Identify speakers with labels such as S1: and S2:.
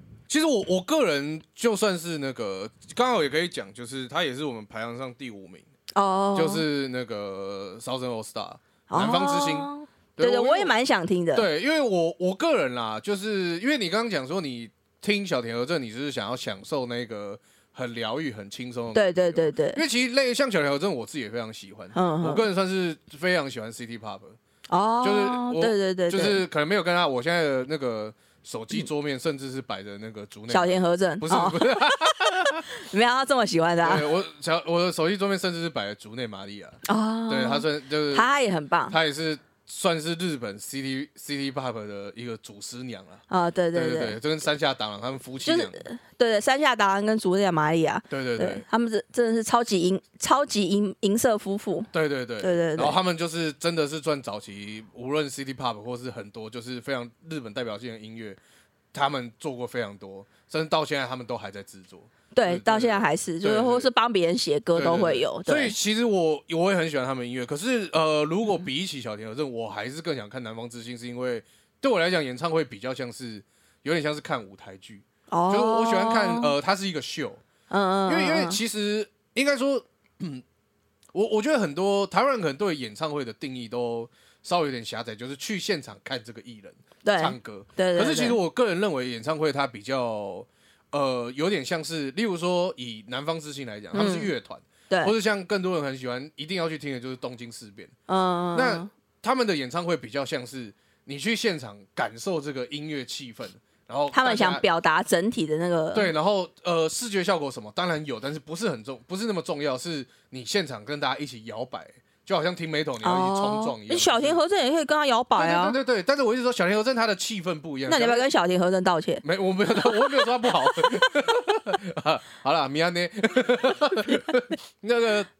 S1: 其实我我个人就算是那个，刚好也可以讲，就是他也是我们排行上第五名，
S2: 哦，
S1: 就是那个 Southern All Star 南方之星。
S2: 哦对对，
S1: 因为
S2: 我也蛮想听的。
S1: 对，因为我我个人啦，就是因为你刚刚讲说你听小田和正，你就是想要享受那个很疗愈、很轻松的
S2: 对
S1: 感觉。
S2: 对对对
S1: 因为其实类像小田和正，我自己也非常喜欢。
S2: 嗯嗯
S1: 我个人算是非常喜欢 City Pop，
S2: 哦，
S1: 就是我
S2: 对对对，
S1: 就
S2: 对
S1: 是可能没有跟他我现在的那个手机桌面，甚至是摆的那个竹内
S2: 小田和正，
S1: 不是
S2: 哦
S1: 不是，
S2: 没有他这么喜欢的啊
S1: 对我小我的手机桌面甚至是摆的竹内玛利亚，
S2: 哦，
S1: 对他算就是
S2: 他也很棒
S1: 他也是算是日本 City City Pop 的一个祖师娘了。
S2: 啊，对
S1: 对
S2: 对
S1: 对，就跟山下达郎他们夫妻
S2: 就
S1: 俩
S2: 是，对对，山下达郎跟竹内玛利亚，
S1: 对对
S2: 对
S1: 对，
S2: 他们是真的是超级银超级银银色夫妇，
S1: 对对对
S2: 对对对
S1: 然后他们就是真的是赚早期，无论 City Pop 或是很多就是非常日本代表性的音乐，他们做过非常多，甚至到现在他们都还在制作，
S2: 对
S1: 对，
S2: 到现在还是就
S1: 对对
S2: 是或是帮别人写歌
S1: 对
S2: 都会有，
S1: 对对所以
S2: 哦对嗯
S1: 其实我我也很喜欢他们音乐，可是呃，如果比起小田和正，我还是更想看南方之星，是因为对我来讲，演唱会比较像是有点像是看舞台剧，
S2: 哦
S1: 就是我喜欢看呃，它是一个秀，
S2: 嗯嗯，
S1: 因为因为
S2: 嗯
S1: 其实应该说，嗯，我我觉得很多台湾人可能对演唱会的定义都稍微有点狭窄，就是去现场看这个艺人
S2: 对
S1: 唱歌。
S2: 对对，
S1: 可是其
S2: 对
S1: 实我个人认为，演唱会它比较呃有点像是，例如说以南方之星来讲，他们是
S2: 嗯
S1: 乐团，
S2: 对
S1: 或者像更多人很喜欢一定要去听的就是东京事变，
S2: 嗯
S1: 那他们的演唱会比较像是你去现场感受这个音乐气氛，然后
S2: 他
S1: 大
S2: 们
S1: 家
S2: 想表达整体的那个
S1: 对，然后呃，视觉效果什么当然有，但是不是很重，不是那么重要，是你现场跟大家一起摇摆，就好像听眉头你要一起冲
S2: 哦
S1: 撞一，样。
S2: 你小田和正也可以跟他摇摆啊。
S1: 对对对对，但是我一直说小田和正他的气氛不一样。
S2: 那你要不要
S1: 小
S2: 跟小田和正道歉？
S1: 没，我没有，我没有说他不好。 啊好了，米安呢？ 那个，